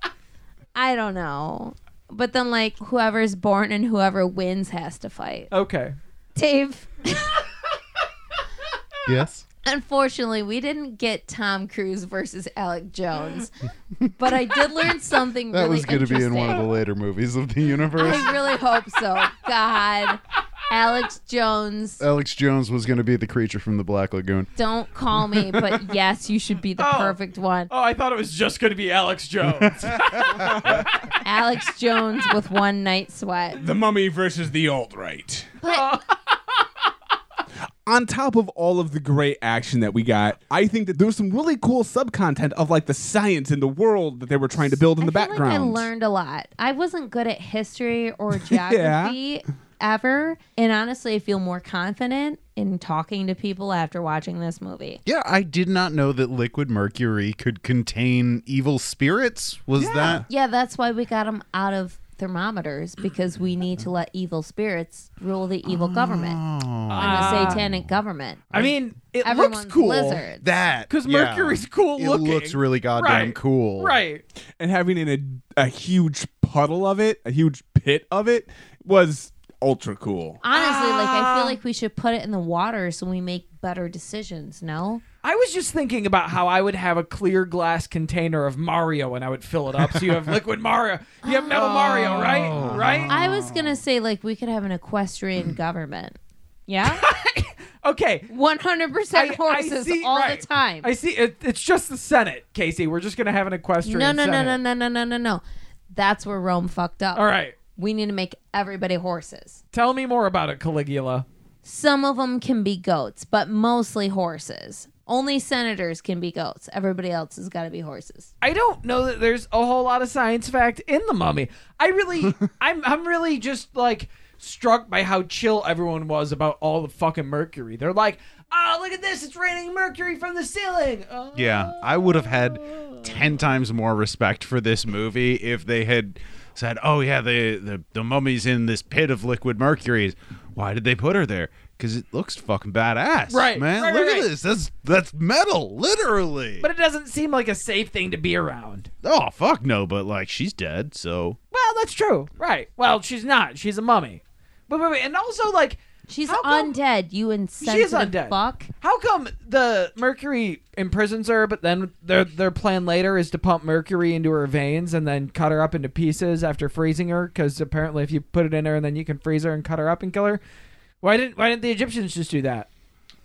I don't know. But then, like, whoever's born and whoever wins has to fight. Okay. Dave, Yes. unfortunately, we didn't get Tom Cruise versus Alec Jones, but I did learn something That really was going to be in one of the interesting. later movies of the universe. I really hope so. God. Alex Jones, Alex Jones was going to be the creature from the Black Lagoon. don't call me, but yes, you should be the Oh. perfect one. Oh, I thought it was just going to be Alex Jones. Alex Jones with one night sweat. The mummy versus the alt right. Oh. But on top of all of the great action that we got, I think that there was some really cool sub content of like the science and the world that they were trying to build in the I feel background. Like I learned a lot. I wasn't good at history or geography ever, and honestly, I feel more confident in talking to people after watching this movie. Yeah, I did not know that liquid mercury could contain evil spirits. Was that Yeah, that's why we got them out of thermometers because we need to let evil spirits rule the evil government and Ah. the satanic government. I mean, it Everyone's looks cool. lizards. that? Because yeah. Mercury's cool It looking. looks really goddamn Right. cool. Right. and having in a, a huge puddle of it, a huge pit of it, was ultra cool. Honestly, like I Ah. feel like we should put it in the water so we make better decisions. No, I was just thinking about how I would have a clear glass container of Mario and I would fill it up. So you have liquid Mario. You have metal Oh. Mario, right? Right? I was gonna say like we could have an equestrian government. Yeah. Okay. One hundred I- percent I horses see- all right. the time. I see. It, it's just the Senate, Casey. We're just going to have an equestrian no, no, no, Senate. no, no, no, no, no, no. That's where Rome fucked up. All right. we need to make everybody horses. Tell me more about it, Caligula. Some of them can be goats, but mostly horses. Only senators can be goats. Everybody else has got to be horses. I don't know that there's a whole lot of science fact in the mummy. I really I'm I'm really just like struck by how chill everyone was about all the fucking mercury. They're like, "Oh, look at this. It's raining mercury from the ceiling." Oh. Yeah, I would have had 10 times more respect for this movie if they had said, "Oh yeah, the the, the mummy's in this pit of liquid mercury. Why did they put her there?" Cuz it looks fucking badass. Right, Man, right, look right, at right. this. That's that's metal, literally. But it doesn't seem like a safe thing to be around. oh, fuck no, but like she's dead, so Well, that's true. Right. Well, she's not. She's a mummy. But wait, wait, and also like She's How come- undead. You insensitive undead. fuck. How come the mercury imprisons her, but then their their plan later is to pump mercury into her veins and then cut her up into pieces after freezing her? Because apparently, if you put it in her, then you can freeze her and cut her up and kill her. Why didn't Why didn't the Egyptians just do that?